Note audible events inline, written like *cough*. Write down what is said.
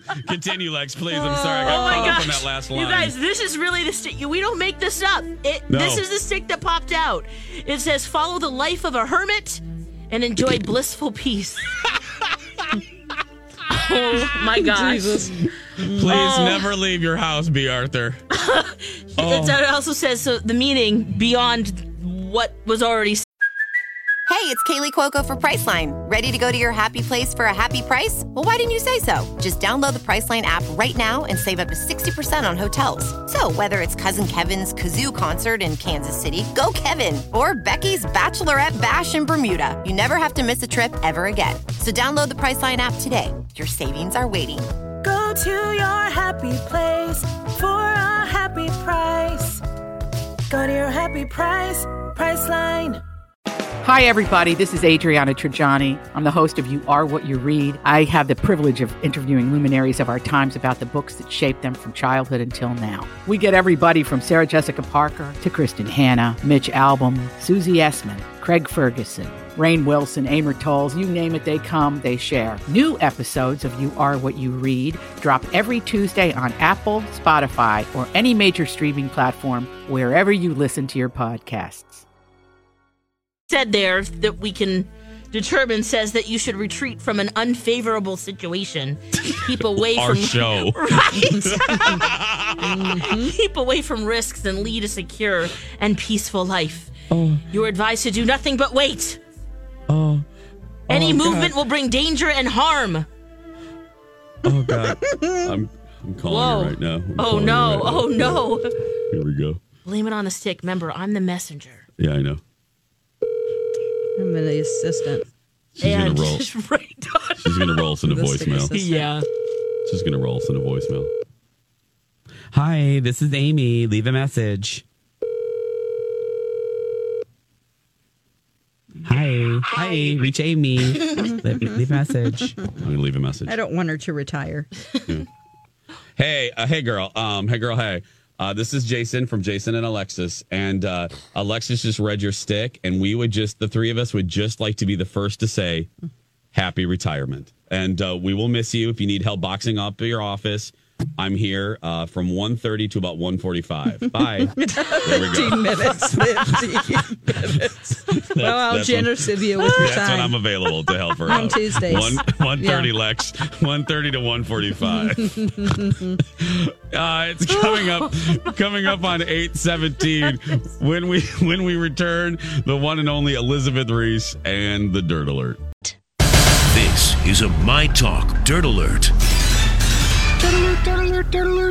Continue, Lex, please. I'm sorry, I got Oh my caught up on that last line. You guys, this is really the stick. We don't make this up. It, No. This is the stick that popped out. It says, follow the life of a hermit and enjoy *laughs* blissful peace. *laughs* oh my gosh. Please Oh. never leave your house, B. Arthur. It's- *laughs* It oh. also says so the meaning beyond what was already Hey, it's Kaley Cuoco for Priceline. Ready to go to your happy place for a happy price? Well, why didn't you say so? Just download the Priceline app right now and save up to 60% on hotels. So, whether it's Cousin Kevin's Kazoo concert in Kansas City, go Kevin, or Becky's Bachelorette Bash in Bermuda, you never have to miss a trip ever again. So, download the Priceline app today. Your savings are waiting. Go to your happy place for a happy price. Go to your happy price, Priceline. Hi, everybody. This is Adriana Trigiani. I'm the host of You Are What You Read. I have the privilege of interviewing luminaries of our times about the books that shaped them from childhood until now. We get everybody from Sarah Jessica Parker to Kristin Hannah, Mitch Albom, Susie Essman, Craig Ferguson, Rainn Wilson, Amor Towles, you name it, they come, they share. New episodes of You Are What You Read drop every Tuesday on Apple, Spotify, or any major streaming platform wherever you listen to your podcasts. Said there that we can determine says that you should retreat from an unfavorable situation. *laughs* Keep away Our from *laughs* show. right. Mm-hmm. *laughs* Keep away from risks and lead a secure and peaceful life. Oh. You're advised to do nothing but wait. Oh. oh Any Oh, movement God. will bring danger and harm. Oh God. I'm I'm calling Whoa. her right now. I'm Oh no! right now. Oh no! Here we go. Blame it on the stick. Remember, I'm the messenger. Yeah, I know. I'm the assistant. She's And- gonna roll. right. She's gonna roll us into The stick voicemail. Yeah. She's gonna roll us into voicemail. Hi, this is Amy. Leave a message. Hi, hi, reach Amy. *laughs* leave, leave a message. I'm gonna leave a message. I don't want her to retire. *laughs* Hey, uh, hey, girl. Um, hey, girl. Hey, uh, this is Jason from Jason and Alexis, and uh, Alexis just read your stick, and we would just the three of us would just like to be the first to say, "Happy retirement," and uh, we will miss you if you need help boxing up your office. I'm here uh, from 1.30 to about 1.45. *laughs* Bye. There we go. 15 minutes. 15 minutes. well, how that's generous of you with your That's when. I'm available to help her On out. Tuesdays. One one thirty Yeah. Lex. 1.30 to 1.45. *laughs* uh, it's coming up coming up on eight seventeen when we when we return the one and only Elizabeth Reese and the Dirt Alert. This is a My Talk Dirt Alert.